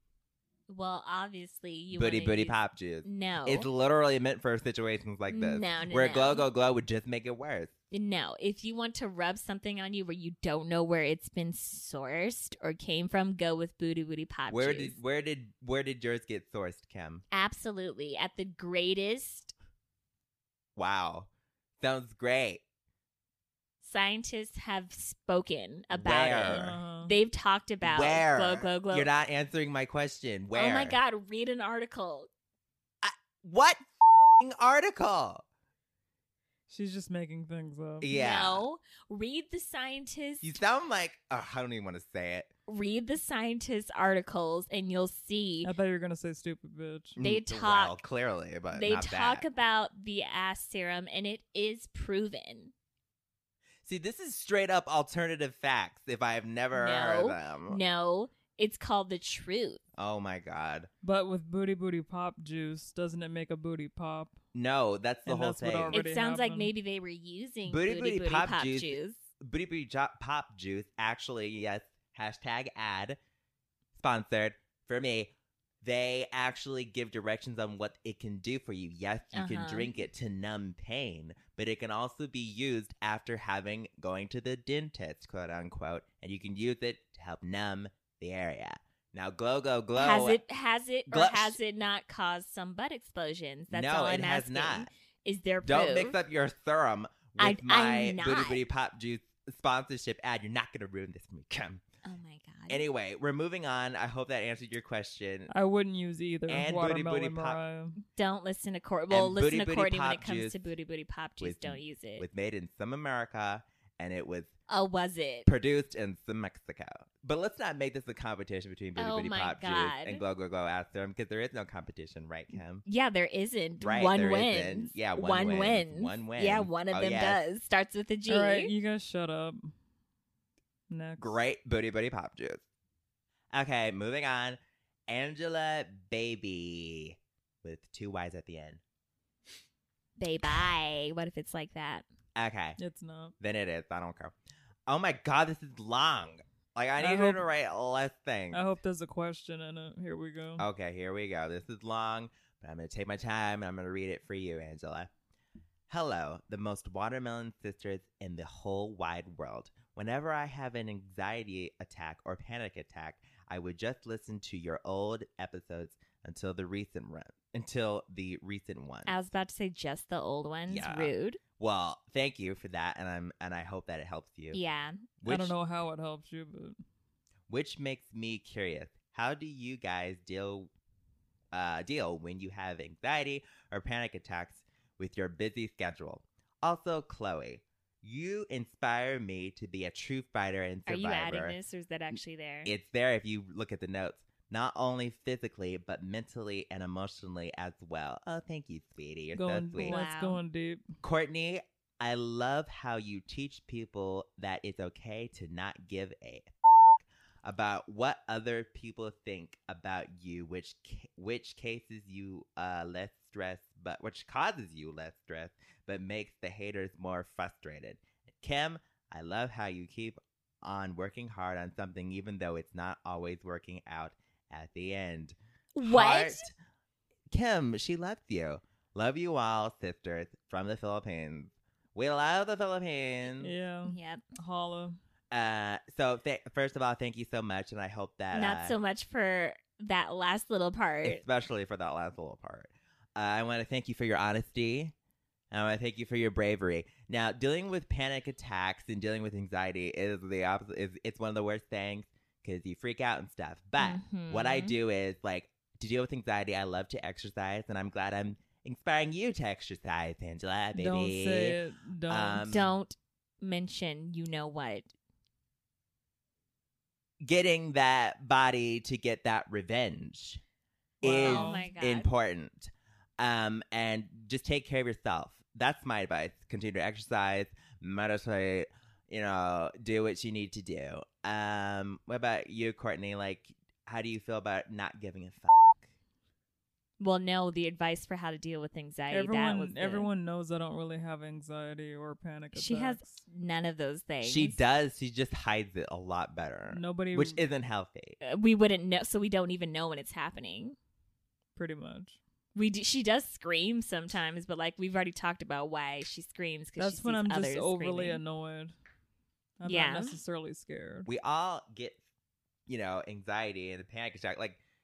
Well, obviously you. booty wanna booty use- pop juice. No. It's literally meant for situations like this, No, no, where no. glow glow glow would just make it worse. no. If you want to rub something on you where you don't know where it's been sourced or came from, go with Booty Booty Pop where Juice. did where did where did yours get sourced, Kim? Absolutely, at the greatest Wow, sounds great. scientists have spoken about Where? it. Uh-huh. They've talked about where? glow, glow, glow. You're not answering my question. Where? Oh my god, read an article. What f***ing article? She's just making things up. Yeah. No. Read the scientists You sound like oh, I don't even want to say it. read the scientists articles and you'll see I thought you were gonna say stupid bitch. They Mm, talk- well, clearly, but they not talk that. about the ass serum and it is proven. See, this is straight up alternative facts. If I have never No. heard them, No, it's called the truth. oh my god, But with booty booty pop juice, doesn't it make a booty pop? no, that's the And whole that's what thing. already- It sounds like happened. maybe they were using Booty booty booty, Booty Pop pop Juice. juice. Booty booty jo- pop juice. Actually, yes. Hashtag ad sponsored for me. They actually give directions on what it can do for you. Yes, you can Uh-huh. drink it to numb pain, but it can also be used after having going to the dentist, quote unquote, and you can use it to help numb the area. Now, glow, go, glow. Has it has it or Glo- has it not caused some butt explosions? That's no, all it I'm has asking. not. Is there proof? Don't mix up your serum with I- I'm my not. booty booty pop juice sponsorship ad. You're not gonna ruin this for me. Come. Oh my god. Anyway, we're moving on. I hope that answered your question. I wouldn't use either. And booty, Watermelon booty pop- Mariah. Don't listen to Courtney. Well, And listen Booty to Booty Courtney when Pop it comes Juice to booty booty pop juice. with- Don't use it. It was made in some America and it was oh, was it? produced in some Mexico. But let's not make this a competition between Booty Oh Booty my Pop God. Juice and Glow Glow Glow after them because there is no competition, right, Kim? Yeah, there isn't. Right, one there wins. isn't. Yeah, one one wins. wins. One wins. Yeah, one of Oh, them yes. does. Starts with a G. All right, you guys shut up. Next. Great Booty Booty Pop Juice. Okay, moving on. Angela Baby with two Y's at the end. Bye bye. What if it's like that? Okay, It's not. then it is. I don't care. Oh my God, this is long. Like, I I need her hope- to write less things. I hope there's a question in it. Here we go. Okay, here we go. This is long, but I'm going to take my time and I'm going to read it for you, Angela. Hello, the most watermelon sisters in the whole wide world. Whenever I have an anxiety attack or panic attack, I would just listen to your old episodes until the recent run, until the recent one. I was about to say just the old ones. Uh, Yeah. Rude. well, thank you for that, and I'm and I hope that it helps you. Yeah. Which, I don't know how it helps you, but Which makes me curious. How do you guys deal uh, deal when you have anxiety or panic attacks with your busy schedule? Also, Chloe, you inspire me to be a truth fighter and Are survivor. you adding this or is that actually there? It's there if you look at the notes. Not only physically, but mentally and emotionally as well. Oh, thank you, sweetie. You're going so sweet. Wow. that's going deep. Courtney, I love how you teach people that it's okay to not give a about what other people think about you, which ca- which cases you uh, less stress, but which causes you less stress, but makes the haters more frustrated. Kim, I love how you keep on working hard on something, even though it's not always working out at the end. what? Heart. Kim, she loves you. Love you all, sisters from the Philippines. We love the Philippines. Yeah, Yep. holla. Uh, so th- first of all, thank you so much, and I hope that uh, Not so much for that last little part. especially for that last little part. Uh, I want to thank you for your honesty. I want to thank you for your bravery. Now, dealing with panic attacks and dealing with anxiety is the opposite. Is it's one of the worst things because you freak out and stuff. But what I Mm-hmm. Mhm. do is like to deal with anxiety. I love to exercise, and I'm glad I'm inspiring you to exercise, Angela, baby. Don't say it. Don't. Um, Don't mention you know what. Getting that body to get that revenge is Wow. oh my god. important. Um, and just take care of yourself. That's my advice. Continue to exercise, meditate. You know, do what you need to do. Um, what about you, Courtney? Like, how do you feel about not giving a fuck? well, no, the advice for how to deal with anxiety. that was everyone, the- everyone knows I don't really have anxiety or panic attacks. She has none of those things. She does. She just hides it a lot better, nobody, which isn't healthy. Uh, We wouldn't know, so we don't even know when it's happening. pretty much. We do, she does scream sometimes, but like we've already talked about why she screams because That's when I'm just overly screaming. annoyed. I'm Yeah. not necessarily scared. We all get, you know, anxiety and a panic attack. Like,